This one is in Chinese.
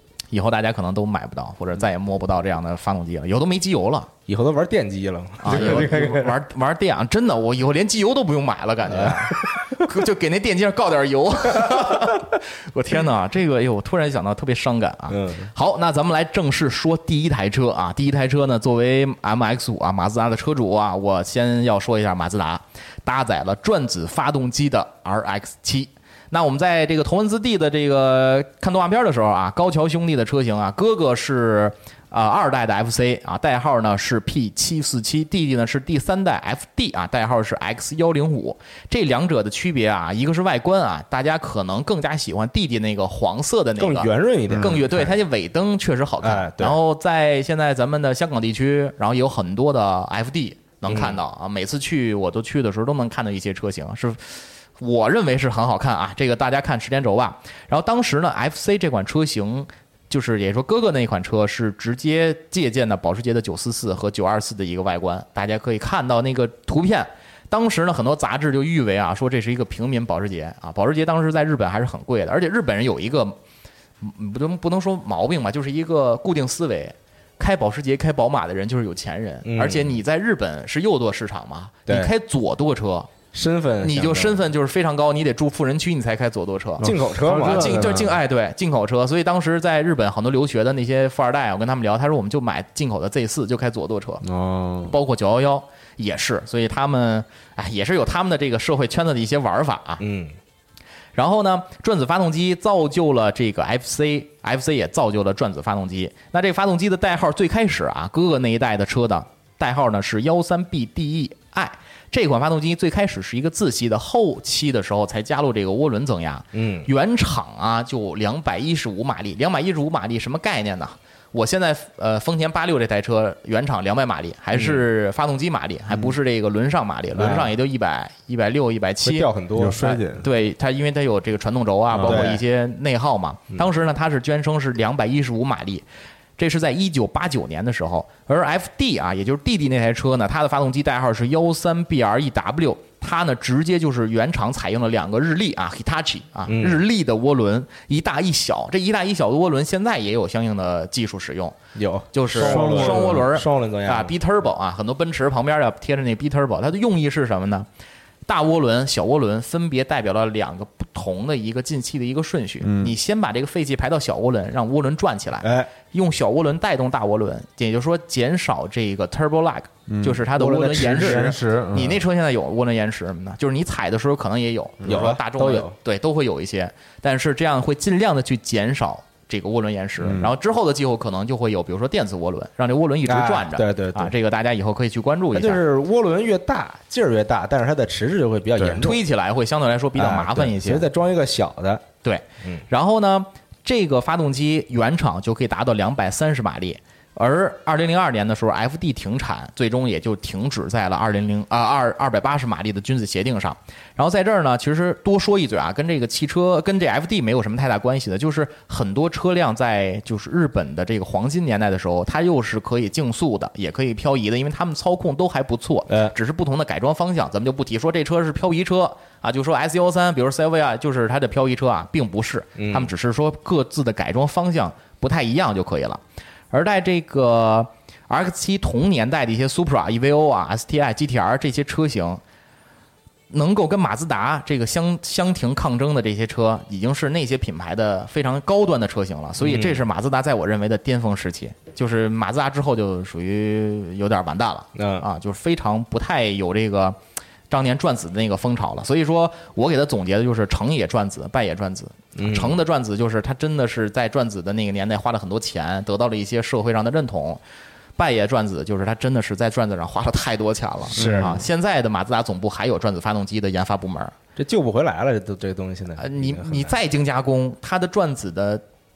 以后大家可能都买不到，或者再也摸不到这样的发动机了，以后都没机油了。以后都玩电机了。啊，有玩玩电啊，真的，我以后连机油都不用买了，感觉， 就给那电机上告点油。 我天哪，这个哎呦，我突然想到特别伤感啊。嗯好，那咱们来正式说第一台车啊。第一台车呢，作为 MX 五啊马自达的车主啊，我先要说一下马自达搭载了转子发动机的 RX 七。那我们在这个头文字 D 的这个看动画片的时候啊，高桥兄弟的车型啊，哥哥是啊、呃二代的 FC 啊，代号呢是 P 七四七，弟弟呢是第三代 FD 啊，代号是 X 幺零五。这两者的区别啊，一个是外观啊，大家可能更加喜欢弟弟那个黄色的那个更圆润一点更圆对它这尾灯确实好看嗯哎。对然后在现在咱们的香港地区，然后有很多的 FD 嗯能看到啊，每次去我都去的时候都能看到一些车型是。我认为是很好看啊，这个大家看时间轴吧。然后当时呢，FC 这款车型，就是也说哥哥那一款车是直接借鉴的保时捷的944和924的一个外观，大家可以看到那个图片。当时呢，很多杂志就誉为啊，说这是一个平民保时捷啊。保时捷当时在日本还是很贵的，而且日本人有一个，嗯不能不能说毛病吧，就是一个固定思维，开保时捷、开宝马的人就是有钱人，嗯而且你在日本是右舵市场嘛，你对开左舵车，身份你就身份份就是非常高，你得住富人区，你才开左舵车。进口车嘛啊，，进对就是对进对哎，对，进口车。所以当时在日本很多留学的那些富二代，我跟他们聊，他说我们就买进口的 Z 四，就开左舵车，哦，包括九幺幺也是。所以他们哎，也是有他们的这个社会圈子的一些玩法啊。嗯，然后呢，转子发动机造就了这个 FC。FC 也造就了转子发动机。那这个发动机的代号最开始啊，哥哥那一代的车的代号呢是幺三 BDE i。这款发动机最开始是一个自吸的，后期的时候才加入这个涡轮增压。嗯原厂啊就两百一十五马力，两百一十五马力什么概念呢？我现在呃丰田八六这台车原厂两百马力，还嗯是发动机马力，还不是这个轮上马力，轮上也就一百一百六一百会嗯七，掉很多有，衰减哎对它，因为它有这个传动轴啊，包括对一些内耗嘛。当时呢，它是宣称是两百一十五马力，这是在一九八九年的时候。而 FD 啊，也就是弟弟那台车呢，它的发动机代号是幺三 BREW，它呢直接就是原厂采用了两个日立啊 Hitachi 啊日立的涡轮，一大一小。这一大一小的涡轮现在也有相应的技术使用。有就是双双涡轮儿双涡轮增压啊，B Turbo 啊，很多奔驰旁边要贴着那 B Turbo，它的用意是什么呢？大涡轮、小涡轮分别代表了两个不同的一个进气的一个顺序。你先把这个废气排到小涡轮，让涡轮转起来，哎，用小涡轮带动大涡轮，也就是说减少这个 turbo lag，、就是它的涡涡轮的轮延迟滞延迟嗯你那车现在有涡轮延迟什么的，就是你踩的时候可能也有，比如有说啊大都众有对都会有一些，但是这样会尽量的去减少。这个涡轮延迟，嗯然后之后的季后可能就会有，比如说电子涡轮，让这涡轮一直哎转着。对对对啊，这个大家以后可以去关注它一下。就是涡轮越大劲儿越大，但是它的迟滞就会比较严重，推起来会相对来说比较哎麻烦对一些。所以再装一个小的，对，然后呢，这个发动机原厂就可以达到两百三十马力，而二零零二年的时候，FD 停产，最终也就停止在了二零零啊二二百八十马力的君子协定上。然后在这儿呢，其实多说一嘴啊，跟这个汽车跟这 FD 没有什么太大关系的，就是很多车辆在就是日本的这个黄金年代的时候，它又是可以竞速的，也可以漂移的，因为他们操控都还不错，呃只是不同的改装方向，咱们就不提说这车是漂移车啊，就说 S 幺三，比如 C V 啊，就是它的漂移车啊，并不是，他们只是说各自的改装方向不太一样就可以了。而在这个 RX 七同年代的一些 Supra、EVO 啊、STI、GTR 这些车型，能够跟马自达这个相相庭抗争的这些车，已经是那些品牌的非常高端的车型了。所以这是马自达在我认为的巅峰时期，就是马自达之后就属于有点完蛋了，嗯啊，就是非常不太有这个。当年转子的那个风潮了，所以说我给他总结的就是成也转子，败也转子。成的转子就是他真的是在转子的那个年代花了很多钱，得到了一些社会上的认同。拜爷转子就是他真的是在转子上花了太多钱了，是啊。现在的马自达总部还有转子发动机的研发部门，这救不回来了，这都这个东西现在呃，你已经很你难再精加工，它的转子的